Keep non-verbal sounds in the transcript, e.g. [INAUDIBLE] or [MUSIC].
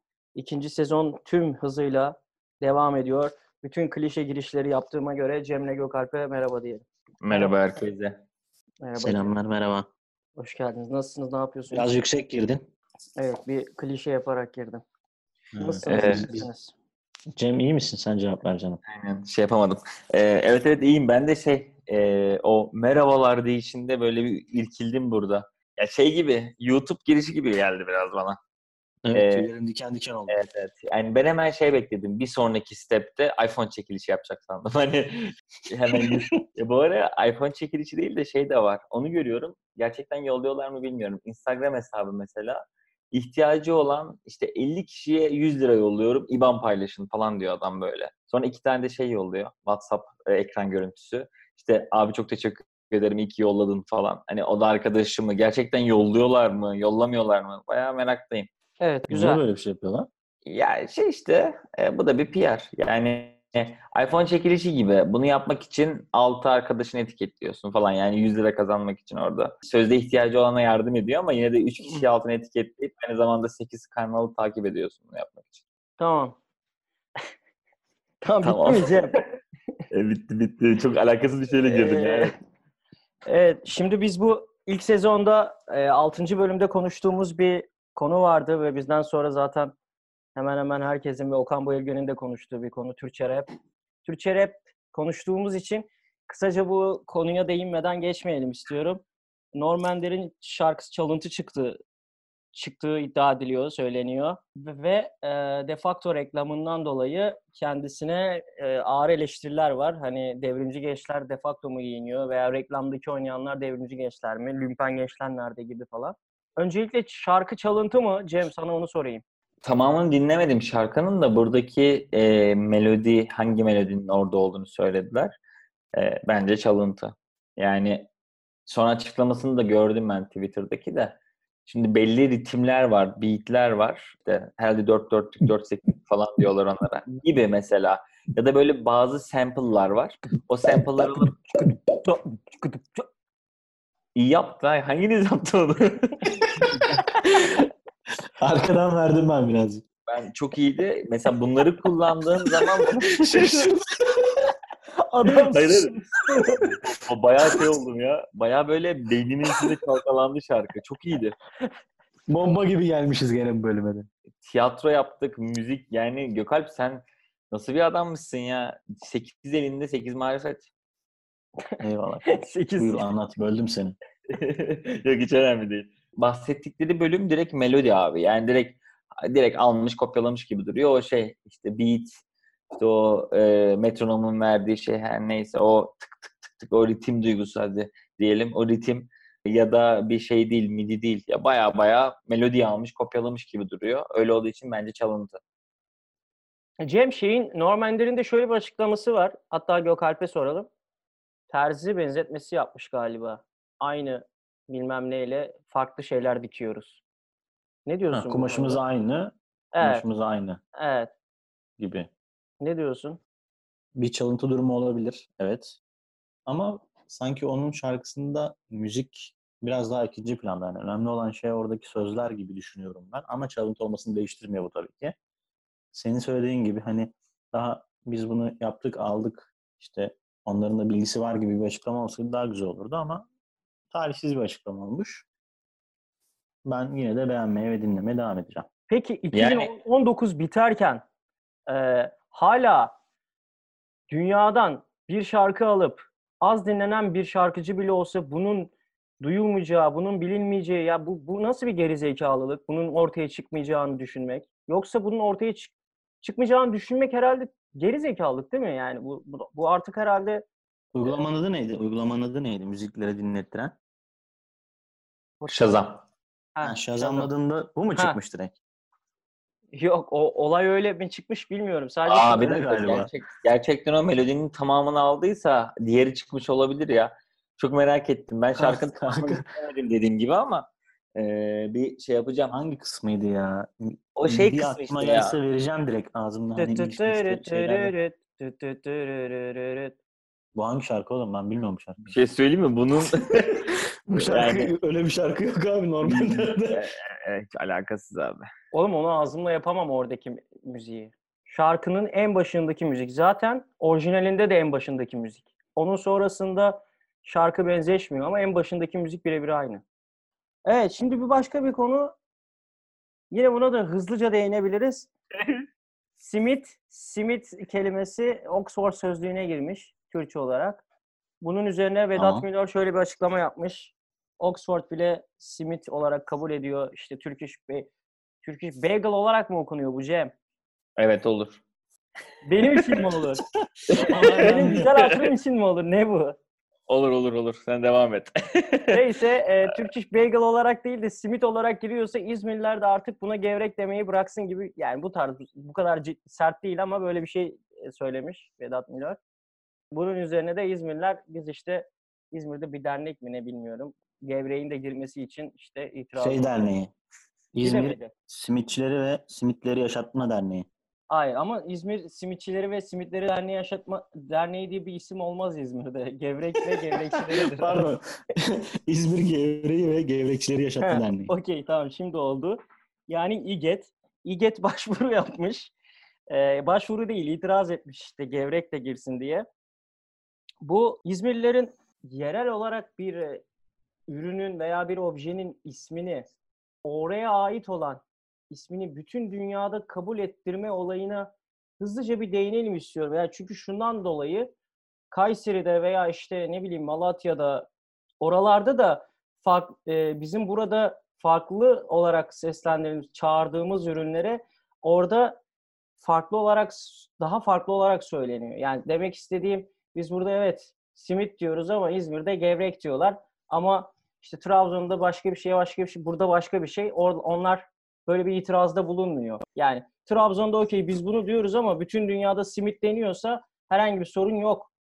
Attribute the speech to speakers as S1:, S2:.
S1: İkinci sezon tüm hızıyla devam ediyor. Bütün klişe girişleri yaptığıma göre Cemile Gökalp'e merhaba diyelim.
S2: Merhaba herkese.
S1: Merhaba.
S3: Selamlar, merhaba.
S1: Hoş geldiniz. Nasılsınız? Ne yapıyorsunuz?
S3: Biraz yüksek girdin.
S1: Evet, bir klişe yaparak girdim.
S3: Ha,
S1: Nasılsınız?
S2: Evet.
S3: Cem iyi misin? Sen cevap ver canım.
S2: Aynen şey yapamadım. Ee, evet evet iyiyim. Ben de şey e, o merhabalar deyişinde böyle bir irkildim burada. Ya şey gibi YouTube girişi gibi geldi biraz bana.
S3: Evet,
S2: Ee,
S3: tüylerim diken diken oldu.
S2: Evet evet. Yani ben hemen şey bekledim. Bir sonraki stepte iPhone çekilişi yapacak sandım. [LAUGHS] Hani hemen [LAUGHS] ya bu ara iPhone çekilişi değil de şey de var. Onu görüyorum. Gerçekten yolluyorlar mı bilmiyorum. Instagram hesabı mesela ihtiyacı olan işte 50 kişiye 100 lira yolluyorum. IBAN paylaşın falan diyor adam böyle. Sonra iki tane de şey yolluyor. WhatsApp e, ekran görüntüsü. İşte abi çok teşekkür ederim iyi ki yolladın falan. Hani o da arkadaşım mı? Gerçekten yolluyorlar mı? Yollamıyorlar mı? Bayağı meraktayım.
S1: Evet,
S3: Güzel.
S1: güzel.
S3: böyle bir şey yapıyorlar?
S2: Ya şey işte e, bu da bir PR. Yani e, iPhone çekilişi gibi bunu yapmak için 6 arkadaşını etiketliyorsun falan. Yani 100 lira kazanmak için orada. Sözde ihtiyacı olana yardım ediyor ama yine de 3 kişi altına etiketleyip aynı zamanda 8 kanalı takip ediyorsun bunu yapmak için.
S1: Tamam. [LAUGHS] tamam,
S2: Tamam.
S1: bitti mi Cem? [LAUGHS]
S2: E, bitti bitti. Çok alakasız bir şeyle girdin
S1: Ee,
S2: yani.
S1: Evet, şimdi biz bu ilk sezonda e, 6. bölümde konuştuğumuz bir konu vardı ve bizden sonra zaten hemen hemen herkesin ve Okan Bayülgen'in de konuştuğu bir konu Türkçe rap. Türkçe rap konuştuğumuz için kısaca bu konuya değinmeden geçmeyelim istiyorum. Normander'in şarkısı çalıntı çıktı çıktığı iddia ediliyor, söyleniyor. Ve e, de facto reklamından dolayı kendisine e, ağır eleştiriler var. Hani devrimci gençler de facto mu giyiniyor veya reklamdaki oynayanlar devrimci gençler mi, lümpen gençler nerede gibi falan. Öncelikle şarkı çalıntı mı? Cem sana onu sorayım.
S2: Tamamını dinlemedim şarkının da buradaki e, melodi hangi melodinin orada olduğunu söylediler. E, bence çalıntı. Yani son açıklamasını da gördüm ben Twitter'daki de. Şimdi belli ritimler var, beatler var. İşte herhalde 4-4'lük, 4-8'lik [LAUGHS] falan diyorlar onlara. Gibi mesela. Ya da böyle bazı sample'lar var. O sample'ları alıp iyi yaptı. ha. Hanginiz yaptı onu? [LAUGHS]
S3: Arkadan verdim ben birazcık.
S2: ben çok iyiydi. Mesela bunları kullandığım zaman [LAUGHS]
S1: Adam
S2: Hayır, hayır. [LAUGHS] O bayağı şey oldum ya. Bayağı böyle beynimin içinde çalkalandı şarkı. Çok iyiydi.
S3: Bomba gibi gelmişiz gene bu bölüme de.
S2: Tiyatro yaptık, müzik. Yani Gökalp sen nasıl bir adammışsın ya? 8 elinde 8 marifet.
S3: Eyvallah. [LAUGHS]
S1: 8
S3: Buyur anlat, böldüm seni. [LAUGHS]
S2: Yok hiç önemli değil. Bahsettikleri bölüm direkt melodi abi. Yani direkt direkt almış, kopyalamış gibi duruyor. O şey işte beat, işte o e, metronomun verdiği şey her neyse o tık tık tık tık o ritim duygusu hadi diyelim. O ritim ya da bir şey değil, midi değil. Ya baya baya melodi almış, kopyalamış gibi duruyor. Öyle olduğu için bence çalıntı.
S1: Cem şeyin Normander'in de şöyle bir açıklaması var. Hatta Gökalp'e soralım. Terzi benzetmesi yapmış galiba. Aynı bilmem neyle farklı şeyler dikiyoruz. Ne diyorsun?
S3: Ha, kumaşımız aynı,
S1: Evet,
S3: kumaşımız aynı
S1: evet.
S3: gibi.
S1: Ne diyorsun?
S3: Bir çalıntı durumu olabilir, evet. Ama sanki onun şarkısında müzik biraz daha ikinci planda. Yani önemli olan şey oradaki sözler gibi düşünüyorum ben. Ama çalıntı olmasını değiştirmiyor bu tabii ki. Senin söylediğin gibi hani daha biz bunu yaptık, aldık, işte onların da bilgisi var gibi bir açıklama olsaydı daha güzel olurdu ama talihsiz bir açıklama olmuş. Ben yine de beğenmeye ve dinlemeye devam edeceğim.
S1: Peki
S2: Yani-
S1: 2019 biterken e, hala dünyadan bir şarkı alıp az dinlenen bir şarkıcı bile olsa bunun duyulmayacağı, bunun bilinmeyeceği ya bu, bu nasıl bir gerizekalılık? Bunun ortaya çıkmayacağını düşünmek. Yoksa bunun ortaya çık- çıkmayacağını düşünmek herhalde gerizekalılık değil mi? Yani bu, bu, bu artık herhalde
S3: Uygulamanın adı neydi? Uygulamanın adı neydi? Müzikleri dinlettiren.
S2: Shazam.
S1: Ha,
S3: Ha, Shazam'ladığında bu mu
S1: Ha.
S3: çıkmış direkt?
S1: Yok o olay öyle mi çıkmış bilmiyorum. Sadece
S2: Aa
S1: şu-
S2: bir
S3: öyle
S2: dakika.
S3: galiba.
S2: Gerçek, gerçekten o melodinin tamamını aldıysa diğeri çıkmış olabilir ya. Çok merak ettim. Ben şarkının tamamını dinlemedim dediğim gibi ama e, bir şey yapacağım.
S3: Hangi kısmıydı ya?
S2: O şey
S3: bir
S2: kısmı işte ya.
S3: gelse vereceğim direkt ağzımdan. Bu hangi şarkı oğlum? Ben bilmiyorum bu şarkıyı.
S2: Bir şey söyleyeyim mi? Bunun [LAUGHS]
S3: Bu şarkı
S2: Yani- [LAUGHS]
S3: öyle bir şarkı yok abi normalde. [LAUGHS]
S2: Evet, [LAUGHS] hiç alakasız abi.
S1: Oğlum onu ağzımla yapamam oradaki mü- müziği. Şarkının en başındaki müzik. Zaten orijinalinde de en başındaki müzik. Onun sonrasında şarkı benzeşmiyor ama en başındaki müzik birebir aynı. Evet şimdi bir başka bir konu. Yine buna da hızlıca değinebiliriz. Simit, simit kelimesi Oxford sözlüğüne girmiş Türkçe olarak. Bunun üzerine Vedat
S3: Tamam.
S1: Milor şöyle bir açıklama yapmış. Oxford bile simit olarak kabul ediyor. İşte Turkish, Ba- Turkish Bagel olarak mı okunuyor bu Cem?
S2: Evet olur.
S1: Benim için mi olur? [LAUGHS] Benim güzel hatırım için mi olur? Ne bu?
S2: Olur olur olur. Sen devam et. [LAUGHS]
S1: Neyse e, Turkish Bagel olarak değil de simit olarak giriyorsa İzmirliler de artık buna gevrek demeyi bıraksın gibi yani bu tarz bu kadar cid- sert değil ama böyle bir şey e, söylemiş Vedat Milor. Bunun üzerine de İzmirliler biz işte İzmir'de bir dernek mi ne bilmiyorum. Gevreğin de girmesi için işte itiraz
S3: Şey derneği. İzmir
S1: Giremedi.
S3: Simitçileri ve Simitleri Yaşatma Derneği.
S1: Hayır ama İzmir Simitçileri ve Simitleri Derneği Yaşatma Derneği diye bir isim olmaz İzmir'de. [LAUGHS] Gevrek ve gevrekçileridir. [LAUGHS]
S3: Pardon. [LAUGHS] İzmir Gevreği ve Gevrekçileri Yaşatma Derneği.
S1: Okey tamam şimdi oldu. Yani İGET. İGET başvuru yapmış. Ee, başvuru değil itiraz etmiş işte gevrek de girsin diye. Bu İzmirlilerin yerel olarak bir ürünün veya bir objenin ismini oraya ait olan ismini bütün dünyada kabul ettirme olayına hızlıca bir değinelim istiyorum. Yani çünkü şundan dolayı Kayseri'de veya işte ne bileyim Malatya'da oralarda da fark, e, bizim burada farklı olarak seslendirdiğimiz, çağırdığımız ürünlere orada farklı olarak daha farklı olarak söyleniyor. Yani demek istediğim biz burada evet simit diyoruz ama İzmir'de gevrek diyorlar. Ama işte Trabzon'da başka bir şey, başka bir şey, burada başka bir şey. Or- onlar böyle bir itirazda bulunmuyor. Yani Trabzon'da okey biz bunu diyoruz ama bütün dünyada simit deniyorsa herhangi bir sorun yok.